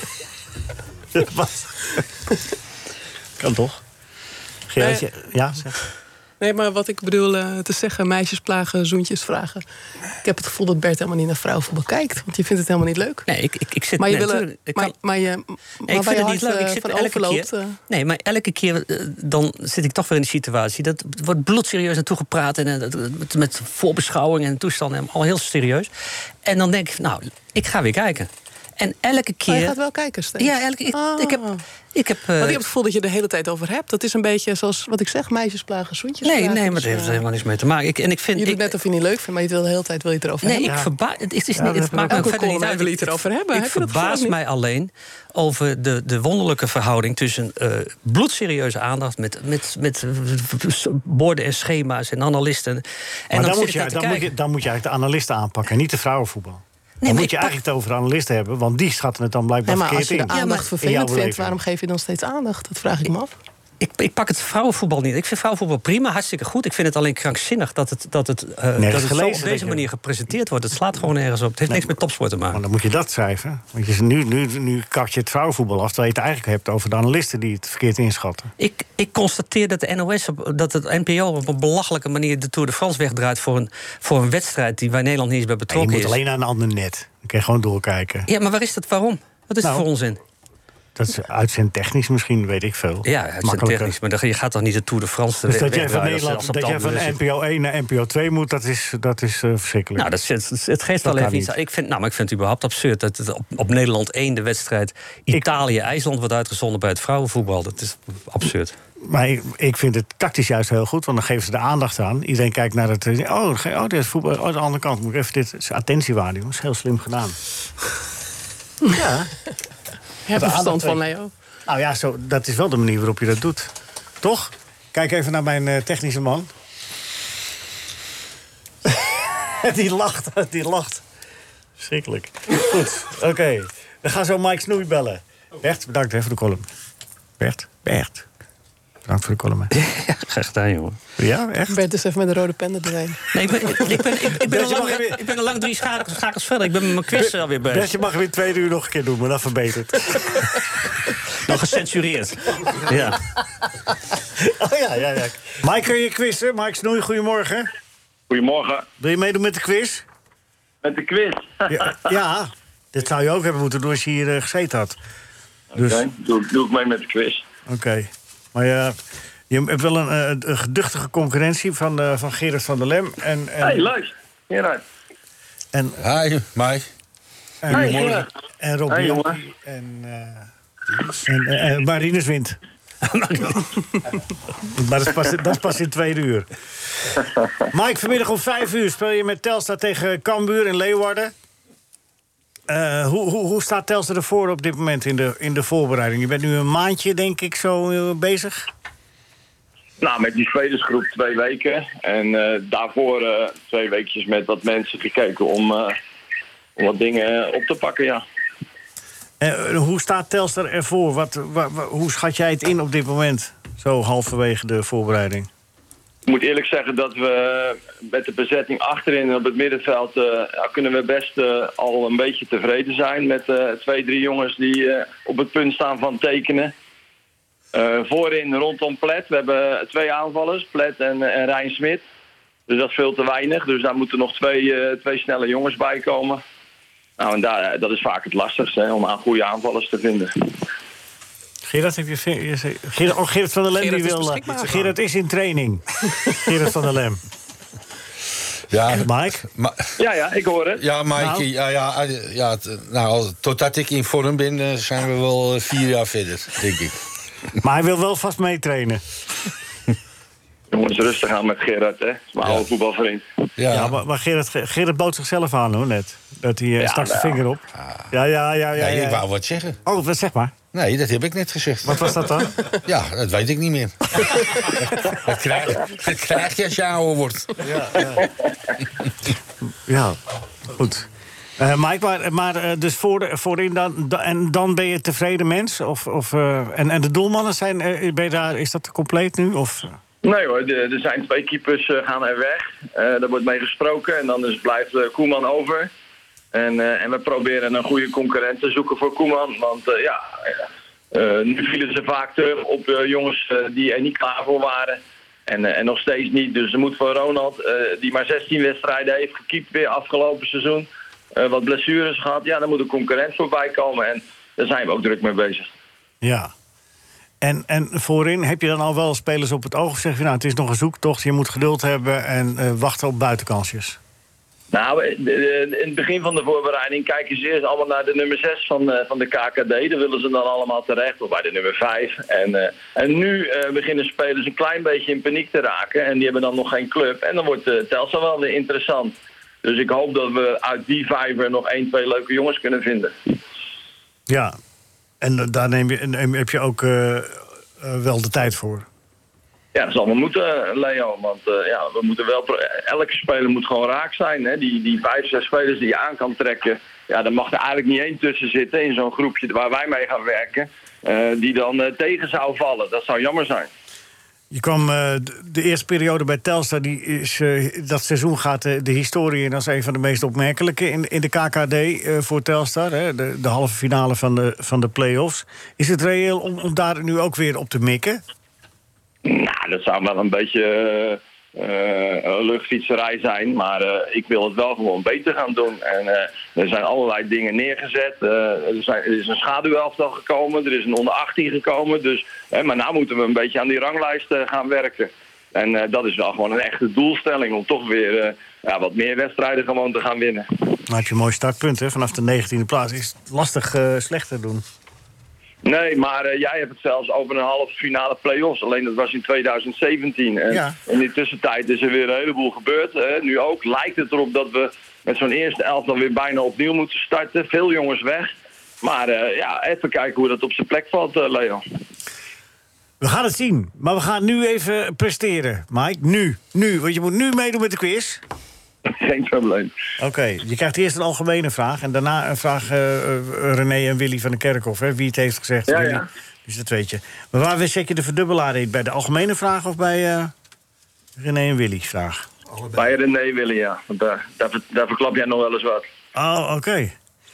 Wat? kan toch? Gerard, Nee. je- Eh, ja, zeg. Nee, maar wat ik bedoel eh, te zeggen, meisjes plagen, zoentjes vragen. Ik heb het gevoel dat Bert helemaal niet naar vrouwenvoetbal kijkt. Want je vindt het helemaal niet leuk. Nee, ik, ik, ik zit... Maar je nee, wil... natuurlijk, ik maar, kan- maar je, Nee, maar waar ik vind je het niet hart, leuk. Ik eh, zit van elke overloopt, keer, eh, nee, maar elke keer eh, dan zit ik toch weer in de situatie. Dat er wordt bloedserieus naartoe gepraat. En, eh, dat- met, met voorbeschouwing en toestanden. en Al heel serieus. En dan denk ik, nou, ik ga weer kijken. En elke keer... Maar Oh, je gaat wel kijken steeds. Ja, elke ik, Ah. ik heb... Ik heb eh, Want je hebt het gevoel dat je er de hele tijd over hebt. Dat is een beetje zoals wat ik zeg, meisjes plagen, zoentjes nee, vragen. nee, maar dat Dus, heeft er eh, helemaal niks mee te maken. Ik, en ik vind... Je doet ik- net of je het niet leuk vindt, maar je wil de hele tijd wil je het erover Nee, hebben. ik verbaas. Het, is, het, is Ja, niet- dat het heb maakt ik me ook. ook verder Elke niet uit. column wil het Ik- erover hebben. Ik Heb je dat gevoel verbaas niet? mij alleen over de, de wonderlijke verhouding tussen eh, bloedserieuze aandacht met, met, met eh, borden en schema's en analisten. En Maar dan, zit moet ik je, daar te dan, moet je, kijken. dan moet je eigenlijk de analisten aanpakken, niet de vrouwenvoetbal. dan maar moet ik je pak- eigenlijk het over de analisten hebben, want die schatten het dan blijkbaar Nee, maar als verkeerd je de in. Ja, maar- aandacht in jouw vervelend vindt, beleving. waarom geef je dan steeds aandacht? Dat vraag ik me af. Ik, ik pak het vrouwenvoetbal niet. Ik vind vrouwenvoetbal prima, hartstikke goed. Ik vind het alleen krankzinnig dat het, dat het, eh, dat het zo gelezen, op denk deze je. manier gepresenteerd wordt. Het slaat gewoon nergens op. Het heeft niks met topsport te Maar maken. dan moet je dat schrijven. Want je, nu, nu, nu kak je het vrouwenvoetbal af, terwijl je het eigenlijk hebt over de analisten die het verkeerd inschatten. Ik, ik constateer dat de NOS, op- dat het NPO op een belachelijke manier de Tour de France wegdraait voor een, voor een wedstrijd die waar Nederland niet eens bij En je betrokken moet is. alleen naar een ander net. Dan kun je gewoon doorkijken. Ja, maar waar is dat waarom? Wat is Nou, dat voor onzin? Dat is uitzendtechnisch misschien, weet ik veel. Ja, het is een Makkelijker. technisch, maar dan- je gaat toch niet de Tour de France Dus weg- dat jij van wegdraaien als- als Nederland, op dat jij van tandwielen zit. NPO 1 naar NPO 2 moet, dat is, dat is eh, verschrikkelijk. Nou, dat, is- het, het geeft wel Dat even kan iets. niet. Ik vind, nou, maar ik vind het überhaupt absurd dat het op, op Nederland 1 de wedstrijd Italië-IJsland wordt uitgezonden bij het vrouwenvoetbal. Dat is absurd. Maar ik, ik vind het tactisch juist heel goed, want dan geven ze de aandacht aan. Iedereen kijkt naar het. eh, Oh, ge- oh dit is voetbal. Oh, de andere kant moet ik even dit. is Attentiewaarde, jongens. Heel slim gedaan. ja. Heb er verstand van, aandacht- Leo. Nou ja, zo, dat is wel de manier waarop je dat doet. Toch? Kijk even naar mijn eh, technische man. die lacht, die lacht. Schrikkelijk. Goed, oké. We gaan zo Mike Snoei bellen. Bert, bedankt hè, voor de column. Bert, Bert. Bedankt voor de column. hè. Graag gedaan, jongen. Ja, echt? Bert is dus even met de rode pen er doorheen. Nee, ik ben, ik ben, ik ben, ik ben, al, Dus mag lang, weer- ik ben al lang drie schakels, schakels verder. Ik ben met mijn quiz alweer Bert, bezig. je mag weer twee uur nog een keer doen, maar dan verbeterd. Nog gecensureerd. Ja. oh ja, ja, ja. Mike, kun je quizzen? Mike Snoei, goedemorgen. Goedemorgen. Wil je meedoen met de quiz? Met de quiz. Ja, ja. dit zou je ook hebben moeten doen als je hier eh, gezeten had. Dus, Oké, oké. doe, doe ik mee met de quiz. Maar ja, je hebt wel een, eh, een geduchtige concurrentie van, eh, van Gerard van der Lem. En, en, hey, leuk. Gerard. en, Hi, Mike. en, Hey, Gerard. en Rob Hey, Bianchi jongen. en, eh, en, eh, eh, Marinus wint. maar dat is, pas, dat is pas in tweede uur. Mike, vanmiddag om vijf uur speel je met Telstra tegen Cambuur in Leeuwarden. Eh, hoe, hoe, hoe staat Telstra ervoor op dit moment in de, in de voorbereiding? Je bent nu een maandje, denk ik, zo eh, bezig. Nou, met die spelersgroep twee weken. En eh, daarvoor eh, twee weekjes met wat mensen gekeken om, eh, om wat dingen op te pakken, ja. Eh, hoe staat Telstra ervoor? Wat, wa- wa- hoe schat jij het in op dit moment? Zo halverwege de voorbereiding. Ik moet eerlijk zeggen dat we met de bezetting achterin op het middenveld... eh, ja, kunnen we best eh, al een beetje tevreden zijn met eh, twee, drie jongens die eh, op het punt staan van tekenen. Eh, voorin rondom Plet. We hebben twee aanvallers, Plet en, en Rijn Smit. Dus dat is veel te weinig. Dus daar moeten nog twee, eh, twee snelle jongens bij komen. Nou, en daar, dat is vaak het lastigste, hè, om aan goede aanvallers te vinden. Gerard, heb je vin- je zei- Gerard, oh, Gerard van der Lem Gerard die is wil. eh, beschikbaar. Gerard is in training. Gerard van der Lem. Ja, Mike? Ma- Ja, ja, ik hoor het. ja Mike, Nou. ja, ja, eh, ja, t- nou, totdat ik in vorm ben, eh, zijn we wel eh, vier jaar verder, denk ik. Maar hij wil wel vast meetrainen. Jongens, rustig aan met Gerard, hè. Mijn oude voetbalvriend. Ja, Ja, maar, maar Gerard, Gerard bood zichzelf aan hoor net. Dat hij eh, stak zijn nou. vinger op. Ja, ja, ja, ja. nee, ja. ik Ah. wou wat zeggen. Oh, wat zeg maar. Nee, dat heb ik net gezegd. Wat was dat dan? Ja, dat weet ik niet meer. dat, krijg, dat krijg je als je ouder wordt. ja, goed. Eh, Mike, maar, maar eh, dus voor de, voorin dan, da- en dan ben je tevreden mens? Of, of, eh, en, en de doelmannen zijn, eh, ben je daar, is dat compleet nu? Of, Nee hoor, de- er zijn twee keepers eh, gaan er weg. Eh, daar wordt mee gesproken en dan is, blijft eh, Koeman over. En, eh, en we proberen een goede concurrent te zoeken voor Koeman. Want eh, ja, eh, nu vielen ze vaak terug op eh, jongens eh, die er niet klaar voor waren. En, eh, en nog steeds niet. Dus er moet voor Ronald, eh, die maar 16 wedstrijden heeft gekiept weer afgelopen seizoen. eh, wat blessures gehad. Ja, daar moet een concurrent voorbij komen. En daar zijn we ook druk mee bezig. Ja. En, en voorin heb je dan al wel spelers op het oog? Of zeg je, nou, het is nog een zoektocht, je moet geduld hebben en eh, wachten op buitenkansjes? Nou, eh, eh, in het begin van de voorbereiding kijken ze eerst allemaal naar de nummer 6 van, eh, van de KKD. Daar willen ze dan allemaal terecht, of bij de nummer 5. En, eh, en nu eh, beginnen spelers een klein beetje in paniek te raken. En die hebben dan nog geen club. En dan wordt eh Telstra wel weer interessant. Dus ik hoop dat we uit die vijver nog één, twee leuke jongens kunnen vinden. Ja. En eh, daar neem je, neem- heb je ook eh, eh, wel de tijd voor. Ja, dat zal wel moeten, Leo. Want eh, ja, we moeten wel pro- elke speler moet gewoon raak zijn. Hè? Die, die vijf, zes spelers die je aan kan trekken. Ja, daar mag er eigenlijk niet één tussen zitten in zo'n groepje waar wij mee gaan werken. eh, die dan eh, tegen zou vallen. Dat zou jammer zijn. Je kwam eh, de- de eerste periode bij Telstra, die is, eh, dat seizoen gaat eh, de historie in als een van de meest opmerkelijke in, in de KKD eh, voor Telstar. Hè, de, de halve finale van de, van de play-offs. Is het reëel om, om daar nu ook weer op te mikken? Nou, dat zou wel een beetje eh, eh, luchtfietserij zijn. Maar eh, ik wil het wel gewoon beter gaan doen. En eh, er zijn allerlei dingen neergezet. Eh, er, zijn, er is een schaduwelftal gekomen. Er is een onder 18 gekomen. Dus, hè, maar nu moeten we een beetje aan die ranglijst eh, gaan werken. En eh, dat is wel gewoon een echte doelstelling. Om toch weer eh, ja, wat meer wedstrijden gewoon te gaan winnen. Dan heb je een mooi startpunt hè, vanaf de 19e plaats. Is het lastig eh, slecht te doen. Nee, maar eh, jij hebt het zelfs over een halve finale play-offs. Alleen dat was in 2017. En Ja. in de tussentijd is er weer een heleboel gebeurd. hè. nu ook lijkt het erop dat we met zo'n eerste elftal weer bijna opnieuw moeten starten. Veel jongens weg. Maar eh, ja, even kijken hoe dat op zijn plek valt, eh, Leon. We gaan het zien, maar we gaan nu even presteren, Mike. Nu, nu, want je moet nu meedoen met de quiz. Geen probleem. Oké, je krijgt eerst een algemene vraag en daarna een vraag eh, eh, René en Willy van de Kerkhof. Hè, wie het heeft gezegd. Ja, Willy. ja. Dus dat weet je. Maar waar zet je de verdubbelaar in? Bij de algemene vraag of bij eh René en Willy vraag? Bij René willen, ja. Want daar, daar, ver- daar verklap jij nog wel eens wat. Oh, oké.